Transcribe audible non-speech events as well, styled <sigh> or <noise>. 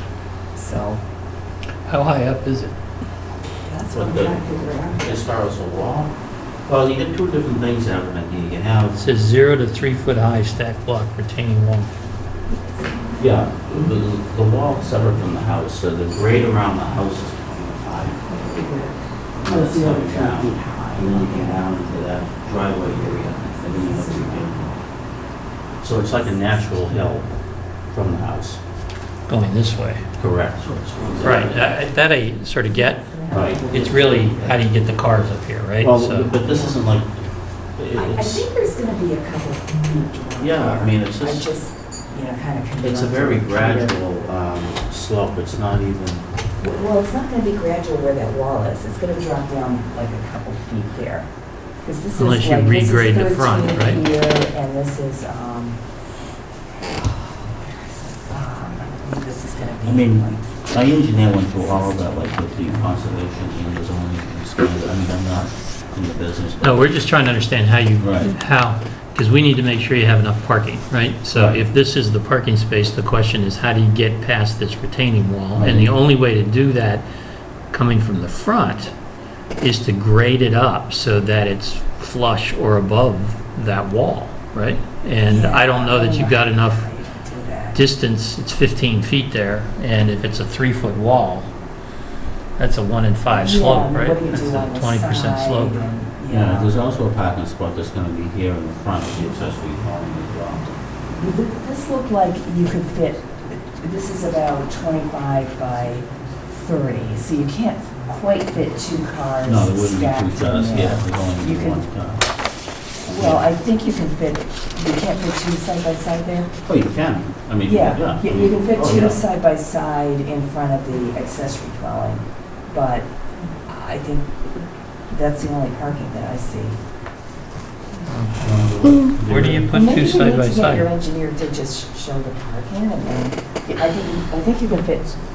so How high up is it? that's But what I'm the- trying to figure out. As far as the wall, well, you get two different things happening here. You can have, It says zero to three foot high stack block retaining wall. yeah, the, the wall separate from the house, so the grade around the house is five. Oh, it's zero to three Down. feet high. And then you get down into that driveway area, and then you have to get. So it's like a natural hill from the house. going this way. Correct. Right, that that I sort of get. Right. It's really, how do you get the cars up here, right? Well, So- but this isn't like, I I it's, think there's going to be a couple of feet. yeah, I mean, it's I just, just, you know, kind of. it's a very gradual um, slope, it's not even, Well, it's not going to be gradual where that wall is. It's going to drop down like a couple feet there. 'Cause this is Unless you like- this is regrade the front, 13 right? here, And this is, um, <sighs> um, this is going to be. I mean, like- my engineer went through all of that, like with the conservation and the zoning, and stuff. I mean, I'm not in the business. No, we're just trying to understand how you, Right. how, because we need to make sure you have enough parking, right? So if this is the parking space, the question is, how do you get past this retaining wall? And the Right. only way to do that, coming from the front, is to grade it up so that it's flush or above that wall, right? And I don't know that you've got enough Right, do that. distance, it's 15 feet there, and if it's a three-foot wall, that's a one in five Yeah, slope, and right? What do you That's do a on the 20% side slope. and- Yeah, there's also a parking spot that's gonna be here in the front of the accessory dwelling as well. Th- This looked like you could fit, this is about 25 by 30, so you can't quite fit two cars No, there wouldn't stacked be in two cars, yeah, there. there'd only You be could- one car. Well, I think you can fit, you can't fit two side by side there? Oh, you can, I mean, Yeah, yeah. you you can fit Oh, two yeah. side by side in front of the accessory dwelling, but I think that's the only parking that I see. Where do you put Maybe two we side need by to get side? Your engineer to just show the parking, and then, I think, I think you can fit